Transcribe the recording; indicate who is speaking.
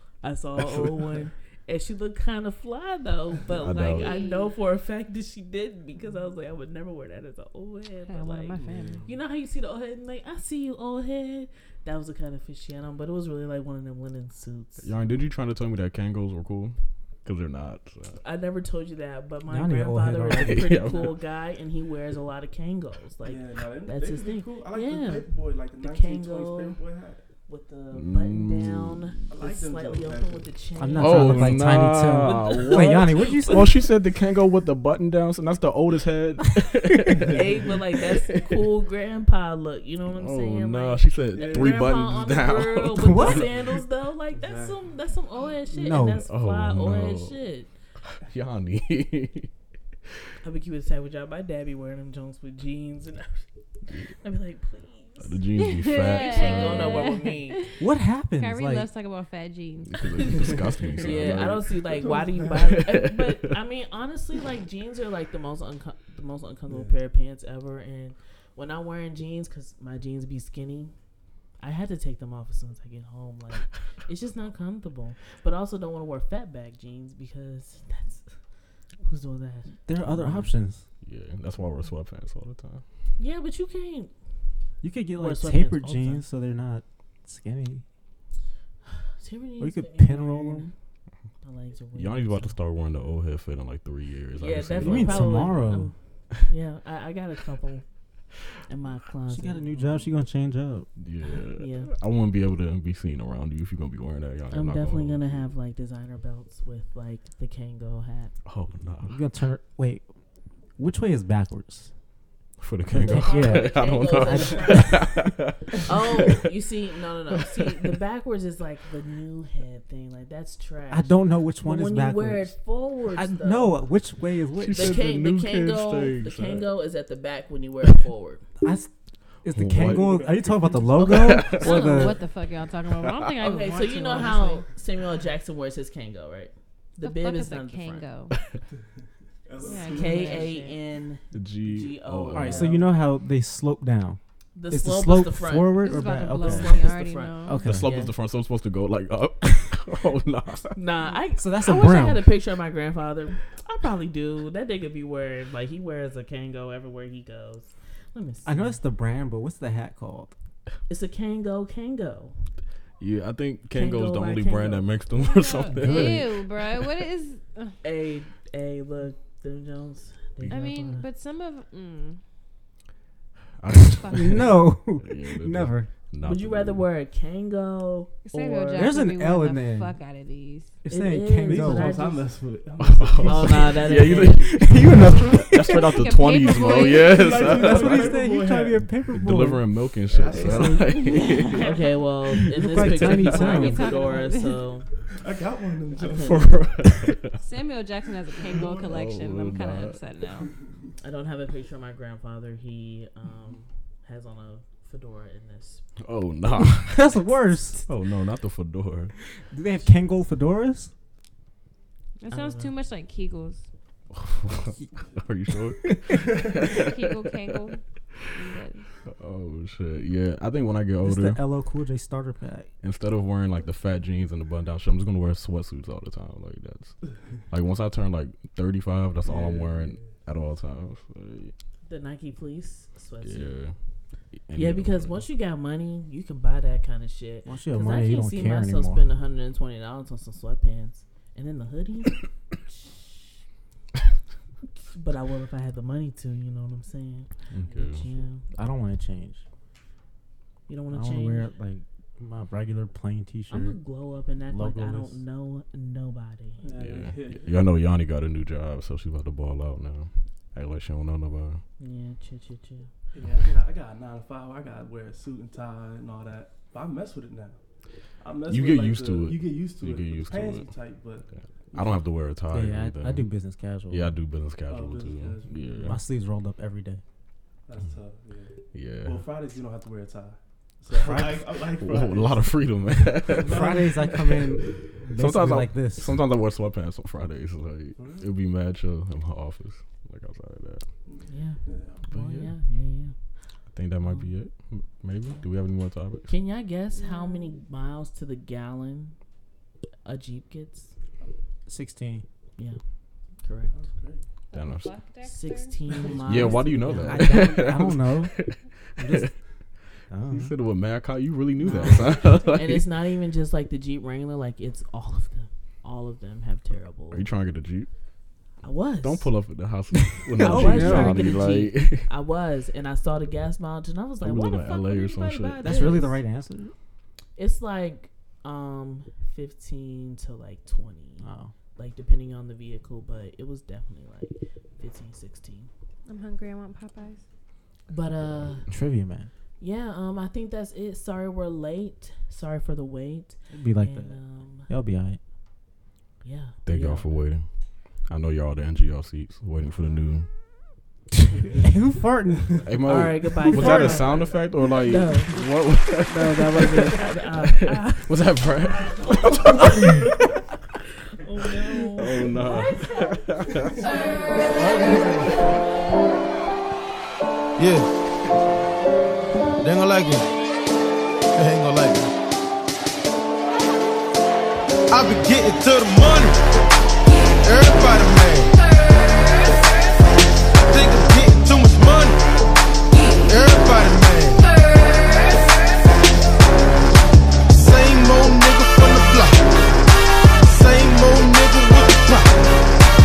Speaker 1: I saw an old one. And she looked kind of fly though, but
Speaker 2: I
Speaker 1: like
Speaker 2: know.
Speaker 1: I know for a fact that she didn't because I was like I would never wear that as an old head.
Speaker 3: Kinda
Speaker 1: But
Speaker 3: one of
Speaker 1: like,
Speaker 3: my family.
Speaker 1: You know how you see the old head and like, I see you old head. That was the kind of fish she had on, but it was really like one of them linen suits.
Speaker 2: Yarn, did you trying to tell me that Kangos were cool? because they're not. so.
Speaker 1: I never told you that, but my
Speaker 4: Y'all need an old head
Speaker 1: grandfather was a
Speaker 2: already.
Speaker 1: pretty
Speaker 2: Yeah.
Speaker 1: cool guy, and he wears a lot of Kangos, like
Speaker 5: yeah, no, they,
Speaker 1: that's
Speaker 5: they
Speaker 1: his thing.
Speaker 5: pretty Cool. I like
Speaker 1: Yeah.
Speaker 5: the paperboy, like the,
Speaker 1: The
Speaker 5: 1920s
Speaker 1: Kango.
Speaker 5: paperboy hat.
Speaker 1: with the
Speaker 2: Mm.
Speaker 1: button down,
Speaker 5: I like
Speaker 1: it's
Speaker 5: them
Speaker 1: slightly
Speaker 5: though,
Speaker 1: open
Speaker 5: man.
Speaker 1: with the chain.
Speaker 4: I'm not trying to look like
Speaker 2: Oh, nah,
Speaker 4: Tiny Tim. Wait, Yanni, what you say?
Speaker 2: Well, she said the Kango with the button down, so that's the oldest head.
Speaker 1: hey, but like that's the cool grandpa look. You know what I'm
Speaker 2: oh no,
Speaker 1: saying? Like,
Speaker 2: she said
Speaker 5: Yeah.
Speaker 2: three
Speaker 1: grandpa
Speaker 2: buttons
Speaker 1: on the
Speaker 2: down.
Speaker 1: girl with
Speaker 4: What?
Speaker 1: the sandals though, like that's
Speaker 5: Exactly.
Speaker 1: some that's some old ass shit,
Speaker 4: No.
Speaker 1: and that's
Speaker 2: Oh,
Speaker 1: fly old
Speaker 2: no.
Speaker 1: ass shit.
Speaker 2: Yanni.
Speaker 1: I'd be keeping sad with y'all. My dad be wearing them Jones with jeans, and I'd be like, please,
Speaker 2: the jeans be
Speaker 1: you
Speaker 2: fat.
Speaker 1: can't go
Speaker 2: son.
Speaker 1: nowhere with me.
Speaker 4: What happens?
Speaker 3: Kyrie
Speaker 4: like,
Speaker 3: loves talking about fat jeans.
Speaker 2: 'Cause it's disgusting. son.
Speaker 1: Yeah, I
Speaker 2: Like,
Speaker 1: don't see like why do you buy? But I mean, honestly, like jeans are like the most uncom- the most uncomfortable
Speaker 5: Yeah.
Speaker 1: pair of pants ever. And when I'm wearing jeans, cause my jeans be skinny, I had to take them off as soon as I get home. Like it's just not comfortable. But I also don't want to wear fat back jeans because that's who's doing that.
Speaker 4: there are other options.
Speaker 2: Yeah, that's why I wear sweatpants all the time.
Speaker 1: Yeah, but you can't.
Speaker 4: You could get
Speaker 1: Wear
Speaker 4: like
Speaker 1: sweatpants
Speaker 4: tapered
Speaker 1: all the time.
Speaker 4: jeans so they're not skinny.
Speaker 1: Timber
Speaker 4: Or Oh, you
Speaker 1: jeans
Speaker 4: could
Speaker 1: are
Speaker 4: pin roll
Speaker 1: weird.
Speaker 4: them.
Speaker 1: My legs are weird.
Speaker 2: Yanni's about to start wearing the old head fit in like three years. I
Speaker 1: Yeah,
Speaker 2: just see it.
Speaker 1: that's
Speaker 4: You mean
Speaker 1: probably-
Speaker 4: tomorrow?
Speaker 1: um, Yeah, I, I got a couple in my closet.
Speaker 4: She Mm. got a new job. She gonna change up.
Speaker 2: Yeah.
Speaker 1: Yeah.
Speaker 2: I won't be able to be seen around you if you're gonna be wearing that. Yanni.
Speaker 1: I'm
Speaker 2: not
Speaker 1: definitely
Speaker 2: hold
Speaker 1: gonna
Speaker 2: you.
Speaker 1: have like designer belts with like the Kango hat.
Speaker 2: Oh no,
Speaker 4: You gonna turn? Wait, which way is backwards?
Speaker 2: for the
Speaker 4: Yeah.
Speaker 2: kangaroo. I don't know.
Speaker 1: oh, you see, no, no, no. See, the backwards is like the new head thing. Like that's trash.
Speaker 4: I don't know which
Speaker 1: But
Speaker 4: one
Speaker 1: when
Speaker 4: is
Speaker 1: you wear
Speaker 4: backwards.
Speaker 1: it forward,
Speaker 4: I know which way is
Speaker 2: She
Speaker 4: which.
Speaker 1: The,
Speaker 2: said the
Speaker 1: can- the
Speaker 2: new kids
Speaker 1: Kango,
Speaker 2: thing,
Speaker 1: the
Speaker 2: son.
Speaker 1: Kango is at the back when you wear it forward.
Speaker 4: I s- is the
Speaker 2: What?
Speaker 4: Kangol? Are you talking about the logo
Speaker 3: I
Speaker 4: or
Speaker 3: don't know
Speaker 4: the?
Speaker 3: what the fuck y'all talking about. but I don't think I even
Speaker 1: Okay, so
Speaker 3: want
Speaker 1: you
Speaker 3: to,
Speaker 1: know how
Speaker 3: honestly.
Speaker 1: Samuel L. Jackson wears his Kango, right? The,
Speaker 3: the fuck
Speaker 1: bib is
Speaker 3: a
Speaker 1: not the front.
Speaker 3: Kango.
Speaker 5: LLC.
Speaker 3: Yeah,
Speaker 1: K A N.
Speaker 2: G
Speaker 1: G O
Speaker 2: O.
Speaker 1: L.
Speaker 4: All right, so you know how they slope down.
Speaker 1: The
Speaker 4: is the
Speaker 1: slope is
Speaker 4: slope
Speaker 1: the front.
Speaker 4: forward
Speaker 3: This
Speaker 4: or
Speaker 3: is about to
Speaker 4: back?
Speaker 3: blow.
Speaker 4: Okay.
Speaker 1: slope is
Speaker 3: me,
Speaker 1: the
Speaker 3: I already
Speaker 1: front.
Speaker 3: know.
Speaker 2: The
Speaker 4: Okay.
Speaker 2: slope
Speaker 1: Yeah.
Speaker 2: is the front, so I'm supposed to go like up. oh no.
Speaker 1: Nah, I
Speaker 4: So that's
Speaker 1: I
Speaker 4: a
Speaker 1: wish I had
Speaker 4: brown.
Speaker 1: a picture of my grandfather. I probably do. That nigga be wearing like he wears a Kango everywhere he goes. Let me see.
Speaker 4: I know it's the brand, but what's the hat called?
Speaker 1: it's a Kango Kango.
Speaker 2: Yeah, I think Kango's
Speaker 1: Kango
Speaker 2: the
Speaker 1: by
Speaker 2: only
Speaker 1: Kango.
Speaker 2: brand that makes them or something.
Speaker 3: Ew, bro. What is?
Speaker 1: Hey, hey, look, them Jones. they
Speaker 3: I
Speaker 1: not
Speaker 3: mean,
Speaker 1: fine.
Speaker 3: but some of. Mm,
Speaker 2: I just-
Speaker 3: fuck.
Speaker 4: No,
Speaker 2: Yeah, they're
Speaker 4: never.
Speaker 2: just not
Speaker 1: would you
Speaker 2: for
Speaker 1: rather
Speaker 2: me.
Speaker 1: wear a Kango
Speaker 3: Samuel
Speaker 1: or?
Speaker 3: Jackson
Speaker 4: There's an
Speaker 3: be
Speaker 4: L
Speaker 3: wearing
Speaker 4: in
Speaker 3: the
Speaker 4: there.
Speaker 3: Fuck out of these.
Speaker 1: It
Speaker 4: You're saying
Speaker 1: is,
Speaker 5: These
Speaker 1: but
Speaker 5: are the
Speaker 1: I
Speaker 4: Kango.
Speaker 5: ones I
Speaker 1: just-
Speaker 5: mess with.
Speaker 1: Oh nah, that
Speaker 2: Yeah,
Speaker 1: ain't
Speaker 2: you
Speaker 1: it.
Speaker 4: you know,
Speaker 2: That's straight out the
Speaker 3: Like a
Speaker 2: twenties, bro.
Speaker 3: paperboy.
Speaker 2: Yes.
Speaker 4: that's what he's
Speaker 5: Paperboy
Speaker 4: saying. He's trying to be a
Speaker 5: hat.
Speaker 4: paper boy.
Speaker 2: Delivering milk and shit.
Speaker 5: That's
Speaker 2: son.
Speaker 1: okay. Well, in
Speaker 4: look
Speaker 1: this
Speaker 4: like
Speaker 1: picture,
Speaker 4: Tiny
Speaker 1: he's wearing a
Speaker 4: Tim.
Speaker 1: fedora, so
Speaker 5: I got one of them. Jones.
Speaker 2: For-
Speaker 3: Samuel Jackson has a Kango collection. and I'm
Speaker 2: we're
Speaker 3: kind
Speaker 2: not.
Speaker 3: of upset now.
Speaker 1: I don't have a picture of my grandfather. He um has on a fedora in this.
Speaker 2: oh nah.
Speaker 4: That's the worst.
Speaker 2: Oh no, not the fedora.
Speaker 4: Do they have Kangol fedoras?
Speaker 3: That
Speaker 1: I
Speaker 3: sounds
Speaker 1: don't
Speaker 3: too
Speaker 1: know.
Speaker 3: much like Kegels.
Speaker 2: Are you sure?
Speaker 3: Kegel Kangle. I'm good.
Speaker 2: Oh shit. Yeah, I think when I get
Speaker 4: It's the
Speaker 2: older,
Speaker 4: LL Cool J starter pack.
Speaker 2: instead of wearing like the fat jeans and the button down shirt, I'm just gonna wear sweatsuits all the time. Like that's like once I turn like 35, that's all I'm
Speaker 5: Yeah.
Speaker 2: wearing at all times. Like,
Speaker 1: The Nike Police sweatsuit.
Speaker 2: yeah. And
Speaker 1: Yeah,
Speaker 2: either
Speaker 1: because
Speaker 2: one.
Speaker 1: once you got money, you can buy that kind of shit.
Speaker 4: Once you have
Speaker 1: 'Cause
Speaker 4: money,
Speaker 1: I
Speaker 4: you
Speaker 1: can't
Speaker 4: don't
Speaker 1: see
Speaker 4: care
Speaker 1: myself
Speaker 4: anymore.
Speaker 1: spending one hundred and twenty dollars on some sweatpants and then the hoodie. but I will if I had the money to. You know what I'm saying?
Speaker 2: Okay.
Speaker 1: But yeah,
Speaker 4: I don't want to change.
Speaker 1: you don't want
Speaker 4: I want
Speaker 1: to
Speaker 4: to
Speaker 1: change.
Speaker 4: wear like my regular plain
Speaker 1: I'm gonna
Speaker 4: T-shirt.
Speaker 1: glow up and act like I
Speaker 4: Logos.
Speaker 1: don't know nobody.
Speaker 2: Yeah.
Speaker 5: Yeah.
Speaker 2: Y- Y'all know Yanni got a new job, so she about to ball out now. Act like she don't know nobody.
Speaker 1: Yeah, chill, chill, chill.
Speaker 5: Yeah, I got, I got a nine to five. I gotta wear a suit and tie and all that. But I mess with it now. I mess
Speaker 2: You
Speaker 5: with
Speaker 2: get
Speaker 5: like
Speaker 2: used
Speaker 5: the-
Speaker 2: to it.
Speaker 5: You get used to
Speaker 2: You
Speaker 5: it.
Speaker 2: get
Speaker 5: The
Speaker 2: used to
Speaker 5: pants
Speaker 2: it.
Speaker 5: are tight, but
Speaker 2: I don't have to wear a tie. or
Speaker 4: yeah,
Speaker 2: anything.
Speaker 4: I, I do business casual.
Speaker 2: Yeah, I do business casual
Speaker 5: business
Speaker 2: too.
Speaker 5: casual.
Speaker 2: Yeah,
Speaker 4: My sleeves rolled up every day.
Speaker 5: that's tough. Yeah.
Speaker 2: Mm. yeah.
Speaker 5: Well, Fridays you don't have to wear a tie. So I like, I like
Speaker 2: Whoa,
Speaker 5: Fridays.
Speaker 2: a lot of freedom, man.
Speaker 4: Fridays I come in basically
Speaker 2: Sometimes I-
Speaker 4: like this.
Speaker 2: Sometimes I wear sweatpants on Fridays. Like
Speaker 5: Mhm.
Speaker 2: it'll be mad chill in my office. Like outside of that,
Speaker 1: Yeah.
Speaker 5: Yeah.
Speaker 2: But
Speaker 1: Oh
Speaker 2: yeah.
Speaker 1: yeah, yeah, yeah.
Speaker 2: I think that might be it. M- Maybe. Do we have any more topics?
Speaker 1: Can y'all guess how many miles to the gallon a Jeep gets?
Speaker 4: Sixteen.
Speaker 1: Yeah, correct.
Speaker 5: That's
Speaker 3: What
Speaker 5: great.
Speaker 2: Damn,
Speaker 3: the
Speaker 2: I'm-
Speaker 3: fuck, Dexter?
Speaker 1: 16 miles.
Speaker 2: Yeah. Why do you
Speaker 1: to
Speaker 2: know
Speaker 1: the
Speaker 2: that?
Speaker 4: I don't, I don't know. I
Speaker 2: you
Speaker 4: don't know.
Speaker 2: said it with mad cop. You really knew
Speaker 1: No.
Speaker 2: that. son.
Speaker 1: and it's not even just like the Jeep Wrangler, like it's all of them. all of them have terrible.
Speaker 2: Are you trying to get a jeep?
Speaker 1: I was.
Speaker 2: Don't pull up at the house with
Speaker 1: I
Speaker 2: no
Speaker 1: was
Speaker 2: jeep
Speaker 1: trying
Speaker 2: on.
Speaker 1: to
Speaker 2: You
Speaker 1: get a
Speaker 2: like,
Speaker 1: I was, and I saw the gas mileage, and I was
Speaker 2: I
Speaker 1: like,
Speaker 2: was
Speaker 1: "Why
Speaker 2: in,
Speaker 1: the
Speaker 2: like,
Speaker 1: fuck
Speaker 2: LA
Speaker 1: would
Speaker 2: or
Speaker 1: anybody
Speaker 2: some shit.
Speaker 1: buy
Speaker 4: That's really the
Speaker 1: this?
Speaker 4: right answer.
Speaker 1: It's like um fifteen to like twenty,
Speaker 4: Oh,
Speaker 1: like depending on the vehicle, but it was definitely like 15, 16.
Speaker 3: I'm hungry. I want Popeyes.
Speaker 1: But uh,
Speaker 4: trivia man.
Speaker 1: yeah, um, I think that's it. Sorry we're late. Sorry for the wait.
Speaker 4: It'd be like
Speaker 1: and,
Speaker 4: that.
Speaker 1: Um,
Speaker 4: It'll be alright.
Speaker 1: yeah.
Speaker 2: Thank
Speaker 1: we
Speaker 2: y'all
Speaker 1: out.
Speaker 2: for waiting. I know y'all there in GR seats waiting for the new.
Speaker 4: Who farting?
Speaker 2: Hey, Mo,
Speaker 1: All right. Goodbye.
Speaker 2: was that a
Speaker 1: Florida.
Speaker 2: sound effect or like
Speaker 1: No.
Speaker 2: what? was-
Speaker 1: No, that wasn't. Uh, uh,
Speaker 2: Was that Brad?
Speaker 1: oh no.
Speaker 2: Oh no.
Speaker 6: Yeah. They ain't gonna like it. They ain't gonna like it. I be getting to the money. Everybody